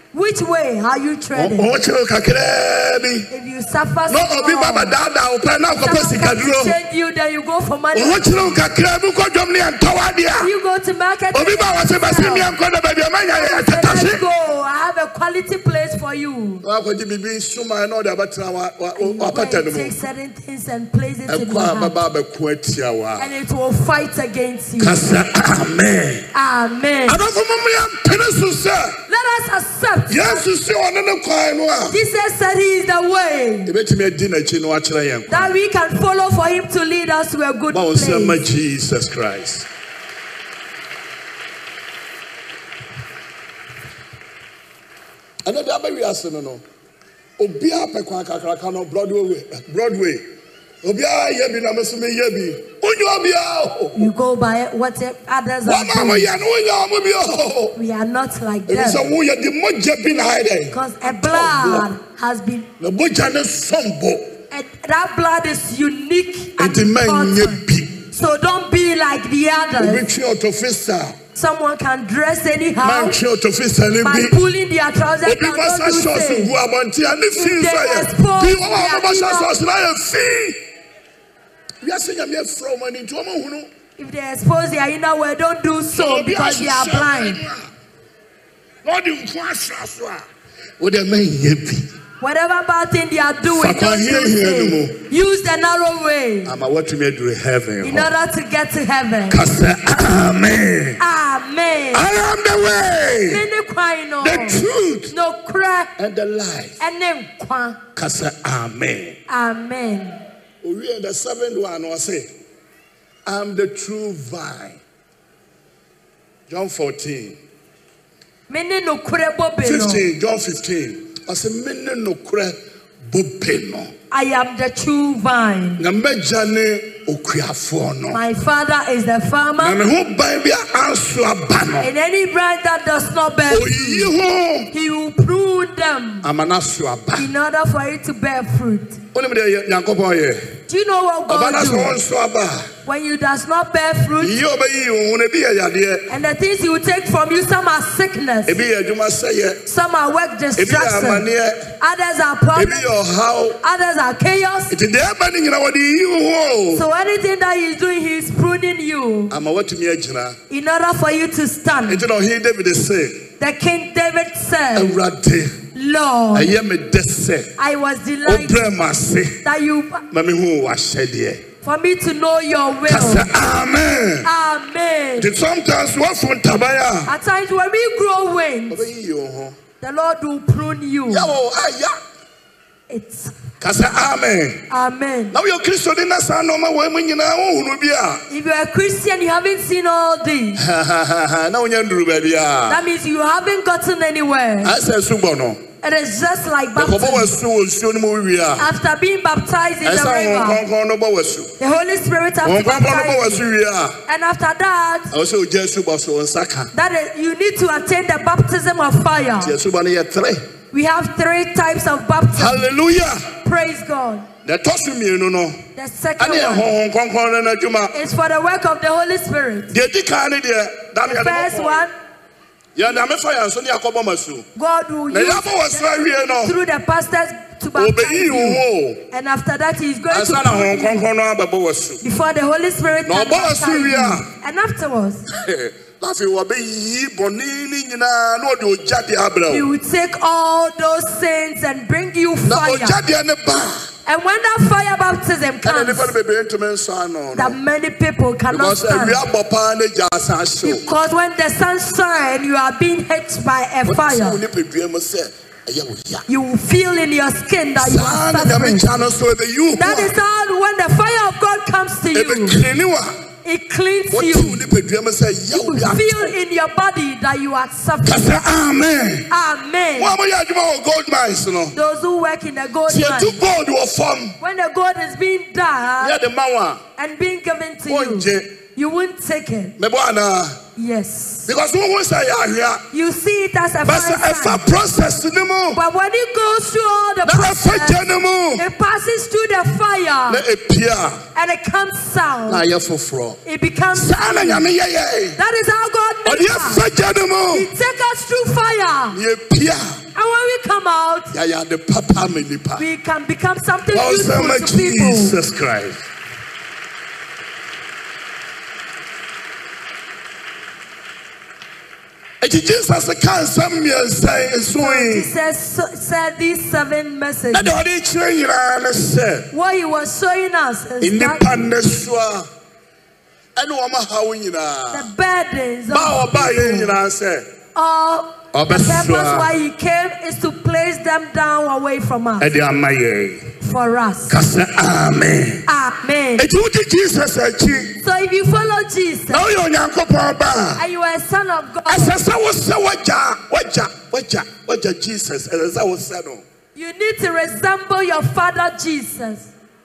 Which way are you treading? wɔn kyerɛ wo kakraa bi If you suffer na obi ba small, badaadaa wo pɛ na akɔpɛ someone sika comes duro to change you, then you go for money. wɔn kyerɛ wo kakraa bi kɔ dwom ne yɛ ntɔwadeɛ You go to market. obi ba wɔ sɛ bɛsi and mmea nkɔ na baabi ama nya yɛ sell. tata Say, se Let's go. I have a quality place for you. wakɔgye biribi soma na ɔde abɛtena wa- wa- And you go wapata no E and mu take certain things and place it in ɛkɔ your a heart. bɛba abɛko atia wo a And it will fight against you. kasa amen Amen. adɔfo mommea mpene so sɛ Let us accept. yesu sɛ ɔne ne kwan no a Jesus said he is the way yɛbɛtumi adi n'akyi no wakyerɛ yɛn kwan that we can follow for him to lead us to a good ma wo nsɛm ma place. jesus christ ɛnɛ de abɛwi ase no no obiara pɛ kwan kakraka no broadway we- broadway obiara yɛ bi na me so meyɛ bi wonyɛ obiara o You go by what others are wɔma doing. moyɛ no wonyɛ mo bi o We are not like ɛfiri them. sɛ woyɛ de mogya bi na ayɛ dɛn Because a Oh, blood has been, na mogya ne sɔmbo and that blood is unique and nti ma important. nyɛ bi So don't be like obi the others. twe ɔtɔfisa Someone can dress anyhow mantwe ɔtɔfisa no by bi pulling their trousers obi down. bá sá Don't do ṣọ́ọ̀ṣì same. gu abọ̀ntí ẹni fi ń sọ yẹ bí wọ́n wà wọ́n bá sá ṣọ́ọ̀ṣì náà yẹ fi. wíyásí nyàmú yẹ fúra ọmọ ẹni tí wọ́n mọ̀ hùnú. If they expose their inner way, don't do so because they are blind. lọ́ọ̀dì nkún aṣọ aṣọ a. ó dẹ mẹ́yìn yẹ bi. Whatever bad thing they are doing, Sakwa don't hie do hie ni same. Use the narrow way àmà wọ́n tún bẹ dùrù heaven in hàn. order to get to heaven. kásẹ̀ amen. Amen. I am the way Mene kwan no. Ah, the truth No crack and the life. and kwa. kásẹ̀ amen. Amen. Owie the seventh one was say, I'm the true vine. John 14. Mene no kure bobe no. 15, John 15. I said, Mene no kure bope no. I am the true vine. Na mmeja ne okuafo no. My father is the Na farmer, me ho ban bi a anso aba no. and any branch that does not bear, Oyiyi ho he will prune them ama na so aba. in order for it to bear fruit. Onim de Yakobon ye. Do you know what Aba na God so do? onso aba. When you does not bear fruit, Ye obeyi ho na bi ye yade. and the things he will take from you, some are sickness, Ebi ye adwuma seye. some are work Ebi ye destruction, amane. others are Ebi problems, ye ohaw. others are chaos. Nti deɛ ɛba no nyina wɔde yi wo ho So anything that he's doing, he's pruning you ama woatumi agyina in order for you to stand. nti na ɔhene david se The King David said, awurade Lord, ɛyɛ me dɛ sɛ I was delighted wobrɛ me ase that you ma mehu w'ahyɛdeɛ for me to know your ka will. sɛ amen Amen. nti sometimes woafo ntaban a At times when we grow wings, ɔbɛyiyi wo ho the Lord will prune you. yɛwɔ aya It's ka sɛ amen Amen. na woyɛ kristoni na saa nɔɔma wɔ mu nyinaa wohunu bi a If you're a Christian, you haven't seen all this. na wonya nduru baabi a That means you haven't gotten anywhere. ayɛ sɛ su bɔ no It is just like ɛkɔbɔ baptism. w'asu wɔ nsuo no mu wowie a After being baptized in ɛyɛ the sɛ honhom river, kronkron no bɔ w'asu the Holy Spirit wɔn after nkɔnkɔn no bɔ wɔ baptizing. so wie a And after that, ɛwɔ sɛ ogya asubɔ so wɔn nsa ka that is, you need to attain the baptism of fire. nti asubɔ no yɛ tere We have three types of baptism. hallelujah Praise God. na ɛtɔ so mmienu no The ɛne yɛ second one honhom kronkron no n'adwuma is for the work of the Holy Spirit. deɛ edi kan no deɛ dane The first one, yɛn na mefa yɛn so ne yɛakɔbɔ ma su God will na use yɛabɔ wɔ so awie no through the pastors to baptize obeyi wo you. ho And after that, he is o going to ansa na honhom come kronkron no abɛbɔ wɔ so before the Holy Spirit Na can ɔbɔ baptize asu wie you. a- And afterwards, afei wɔbɛyiyi bɔne no nyinaa na ɔde ogya deɛ abrɛ he wo will take all those sins and bring you na fire. ogya deɛ ne ba And when that fire baptism a, ɛne nipa no comes, bebree ntumi nso ano that no many people cannot because stand. awia bɔ paa na gya asan ahyew Because when the sun shines, you are being hit by a Wote sɛ wo fire. nipadua mu sɛ ɛyɛ wo ya You will feel in your skin that you saa are na nyame suffering. kya no so ɛbɛ yiw That is ho how when the fire of God comes to a you, ɛbɛkiri ne wo a it cleans wote wo you. oh, nipadua mu sɛ You yawo will ya feel in your body that you are suffering. kasa amen mo Amen. a moyɛ adwuma wɔ gold mines no Those who work in the gold sɛ mine, yɛtu gold wɔ fam when the gold is being dug yɛde ma wo a and being given to Won't you, you won't take it. mebɔ anaa Yes. because wohu sɛ yɛ ahwea You see it as a but sɛ fine sign. ɛfa process ne mu But when it goes through all the na ɛfa process, gya no mu it passes through the na fire ɛpie a and it comes out. na ayɛ foforɔ It becomes. saa na clean. nyame yɛyɛe That is how God ɔde makes us. ɛfa gya no He mu take us through fire. na yɛpie a And when we come out, yɛayɛ ade papa ma nnipa we can become something useful Osama to people. Jesus Christ. Eti Jesus ka nsɛm mmiɛnsa yi nson He yi says, so, said these seven na messages. deɛ ɔde kyerɛ nyinaa ne sɛ What he was showing us is nnipa that nne so a ɛne wɔn ahaw nyinaa the burdens ba a of ɔbaa yɛn people nyinaa sɛ or the Ɔbɛsoa. purpose why he came is to place them down away from us, ɛde ama yɛn for us. ka sɛ amen. Amen. Eti wodi Jesus akyi So if you follow Jesus na woyɛ onyankopɔn ba a. and you are a son of God, ɛsɛ sɛ wosɛ wagya wagya wagya wagya jesus ɛsɛ sɛ wosɛ no you need to resemble your father Jesus.